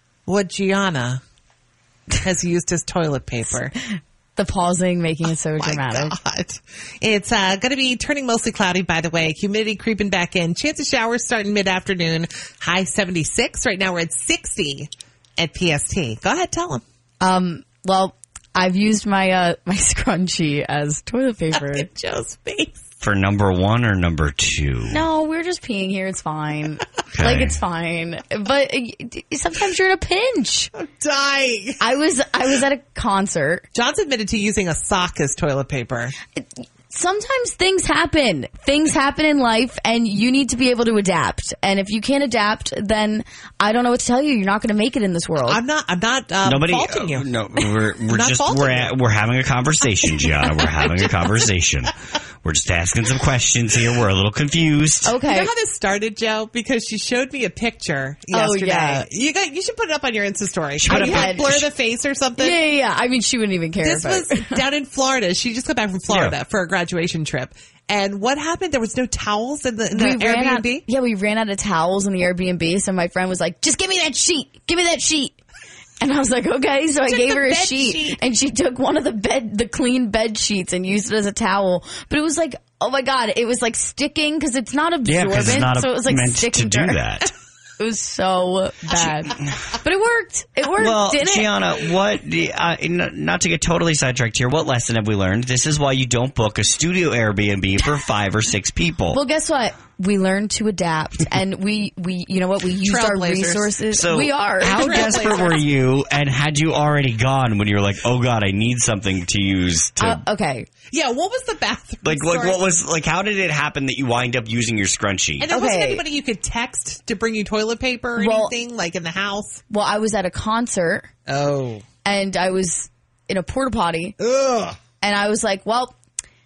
what Gianna has used as toilet paper. The pausing making it so My dramatic. God. It's uh, going to be turning mostly cloudy, by the way. Humidity creeping back in. Chance of showers starting mid afternoon. High 76. Right now we're at 60 at PST. Go ahead, tell them. Um, well, I've used my uh, my scrunchie as toilet paper. Look at Joe's face. For number one or number two? No, we're just peeing here. It's fine. Okay. Like it's fine. But uh, sometimes you're in a pinch. I'm dying. I was I was at a concert. John's admitted to using a sock as toilet paper. Sometimes things happen. Things happen in life and you need to be able to adapt. And if you can't adapt, then I don't know what to tell you. You're not going to make it in this world. I'm not. I'm not uh, Nobody. faulting you. uh, No, we're we're not just faulting we're you. at, we're having a conversation, Gianna. We're having a conversation. We're just asking some questions here. We're a little confused. You okay. know how this started, Joe? Because she showed me a picture Oh, yesterday. yeah. You got. You should put it up on your Insta story. put Can up you a- blur the face or something. Yeah, yeah, yeah. I mean, she wouldn't even care. This about was down in Florida. She just got back from Florida Yeah. for a graduation trip. And what happened? There was no towels in the, in the we ran out. Airbnb. Yeah, we ran out of towels in the Airbnb. So my friend was like, "Just give me that sheet. Give me that sheet." And I was like, "Okay." So I Took gave the her a bed sheet, sheet. and she took one of the bed, the clean bed sheets, and used it as a towel. But it was like, oh my god, it was like sticking because it's not Yeah, absorbent. because it's not so it was like meant to sticking do her. that. It was so bad, but it worked. It worked, Well, didn't it? Gianna, what? the- Uh, n- not to get totally sidetracked here, what lesson have we learned? This is why you don't book a studio Airbnb for five or six people. Well, guess what? We learned to adapt, and we we you know what? We used our Trailblazers. resources. so we are. How Trailblazers. desperate were you, and had you already gone when you were like, "Oh God, I need something to use to." Uh, okay. Yeah. What was the bathroom? like, like, story? what was like? How did it happen that you wind up using your scrunchie? And there wasn't Okay. anybody you could text to bring you toilet paper or Well- anything like in the house. Well, I was at a concert. Oh. and I was in a porta potty, Ugh. and I was like, well,